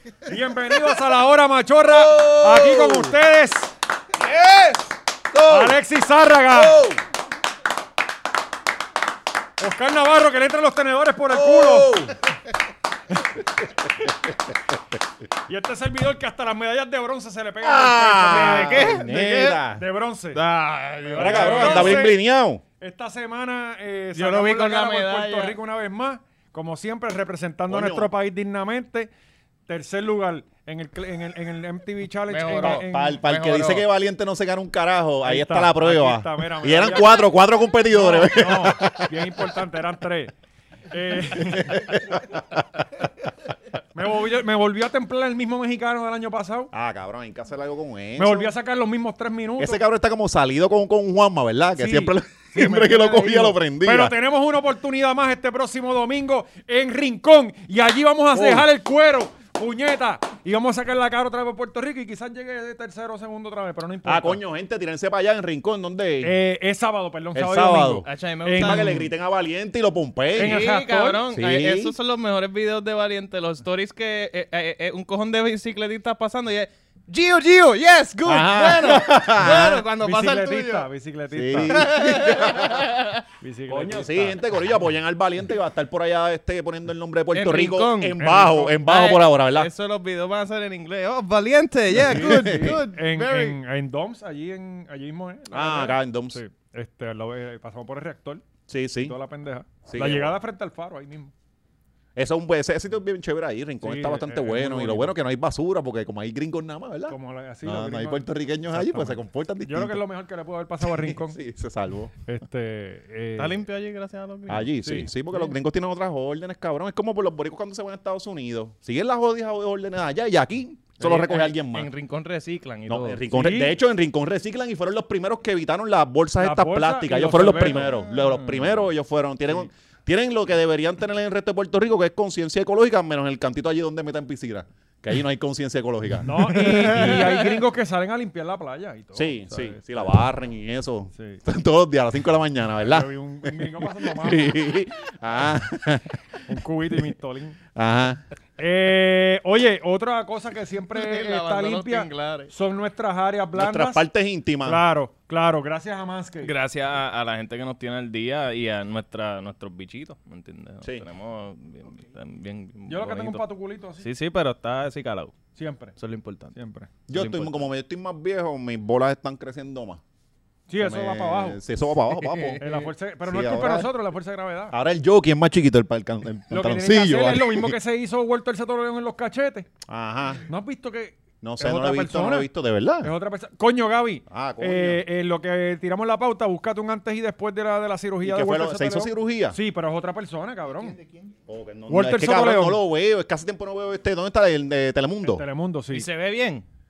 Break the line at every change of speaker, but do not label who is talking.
Bienvenidos a la hora machorra. Aquí con ustedes, Alexis Zárraga. Oscar Navarro, que le entran los tenedores por el culo. Y este servidor que hasta las medallas de bronce se le pegan. al pecho.
Ah. ¿De qué?
De, de bronce.
Ahora,
cabrón,
cabrón,
está
está
bien
bien blineado.
Esta semana eh,
Yo lo vi
sacamos
con la
cara por
medalla.
Puerto Rico una vez más, como siempre, representando a nuestro país dignamente. Tercer lugar en el, cl- en el, en el MTV Challenge.
Mejoró.
en- en-
Para el, que
Mejoró.
dice que Valiente no se gana un carajo, ahí,
Ahí
está,
está,
la prueba.
aquí está, mira, mira,
y eran
mira.
cuatro, cuatro competidores.
No, no, bien importante, eran tres. Eh, me, volvió, me volvió a templar el mismo mexicano del año pasado.
Ah, cabrón, hay que hacer algo con Ah, eso.
Me volvió a sacar los mismos tres minutos.
Ese cabrón está como salido con, con Juanma, ¿verdad? Que
Sí,
siempre, lo-
sí,
siempre
me
que lo
tiene
cogía
ahí.
lo prendía.
Pero tenemos una oportunidad más este próximo domingo en Rincón. Y allí vamos
Oh.
a dejar el cuero, puñeta. Y vamos a sacar la cara otra vez por Puerto Rico. Y quizás llegue de tercero o segundo otra vez, pero no importa.
Ah, coño, gente, tírense para allá en Rincón, donde
Eh, es sábado, perdón.
El
sábado. y
sábado.
domingo.
Hacho, a mí me
En-
gustan-
para que le griten a Valiente y lo
En el
pompeen.
Sí,
Jacón.
cabrón.
Sí.
Eh, Esos son los mejores videos de Valiente. Los stories que eh, eh, eh, un cojón de bicicletistas pasando y es Gio, Gio, yes, good,
Ajá.
bueno, bueno, cuando pasa el
Bicicletista,
tuyo.
bicicletista. bicicletista.
Coño, sí, gente, Corillo, apoyan al Valiente que va a estar por allá este, poniendo el nombre de Puerto
En
Rico
Rincón.
en
En
bajo,
Rincón. Ah,
en bajo por ahora, ¿verdad?
Eso los videos van a ser en inglés. Oh, Valiente, yeah, good, good,
Eh, En,
very.
en, en Doms, allí, en, allí mismo. eh,
Ah,
la-
acá en Doms.
Sí, este, al lado, eh, pasamos por el reactor.
Sí, sí.
Toda la pendeja.
Sí,
la
que-
llegada frente al faro, ahí mismo.
Eso es un buen- ese, ese sitio es bien chévere ahí, Rincón
Sí, e,
está bastante
es- es muy
bueno. Y
bonito.
lo bueno es que no hay basura, porque como hay gringos nada más, ¿verdad?
Como la- así
Ah, no,
los
no hay
gringos-
puertorriqueños allí, pues se comportan
Yo
distintos.
creo que es lo mejor que le pudo haber pasado a Rincón.
Sí, se salvó.
Este, eh,
Está limpio allí gracias a los videos.
Allí, sí,
Sí.
sí, porque los gringos tienen otras órdenes, cabrón. Es como por los boricos cuando se van a Estados Unidos. Siguen las jodidas órdenes allá y aquí solo
Sí,
recoge
en-
alguien más.
En Rincón reciclan y
No,
todo.
en Rincón-
Sí.
De hecho, en Rincón reciclan y fueron los primeros que evitaron las bolsas
Las
estas
bolsas
plásticas.
y
Ellos
los Mm.
fueron los
sorbetos.
primeros. Los, los primeros ellos fueron. Tienen, tienen lo que deberían tener en el resto de Puerto Rico, que es conciencia ecológica, menos en el cantito allí donde metan piscina. Que allí no hay conciencia ecológica.
No, y, y hay gringos que salen a limpiar la playa y todo.
sí, sí,
¿sabes?
sí, la barren y eso.
Sí.
Todos los días a las 5 de la mañana,
Yo
¿verdad?
vi un, un gringo pasando más,
Sí. Ah,
un cubito y mistolín.
ajá.
Eh, oye, otra cosa que siempre está
Lavando los
limpia
tinglares.
son nuestras áreas blandas.
Nuestras partes íntimas.
Claro, claro, gracias a Manscaped.
Gracias a, a la gente que nos tiene al día y a nuestra, nuestros bichitos, ¿me entiendes? Nos
Sí.
Tenemos bien, bien, bien
Yo lo que tengo es un
bonitos.
patuculito así.
Sí, sí, pero está así calado.
Siempre,
Eso es lo importante.
siempre.
Yo
Lo
estoy,
importante.
como yo estoy más viejo, mis bolas están creciendo más.
Sí, eso
Me-
va para abajo.
Sí, eso va para abajo, papo.
Eh, la fuerza, pero
Sí,
no es culpa de
ahora- Ah,
nosotros, la fuerza de gravedad.
Ahora el jockey es más chiquito, el, pal- el,
Lo que tiene que
pantaloncillo,
hacer es
¿vale?
lo mismo que se hizo Huerta el Soto León en los cachetes.
Ajá.
¿No has visto que
No
es
sé, no lo
otra
he visto, no lo
persona?
he visto, de
Es
verdad.
otra persona. Coño, Gaby.
Ah, coño.
Eh, eh, lo que tiramos la pauta, búscate un antes y después de la, de la
¿Y
cirugía de
qué fue
Walter
lo- ¿Se hizo
Soto León.
cirugía?
Sí, pero es otra persona, cabrón.
Oh, que no,
Walter
es que,
Soto
cabrón,
León.
no lo veo, es que hace tiempo no veo este. ¿Dónde está el de Telemundo?
Telemundo, sí.
Y se ve bien.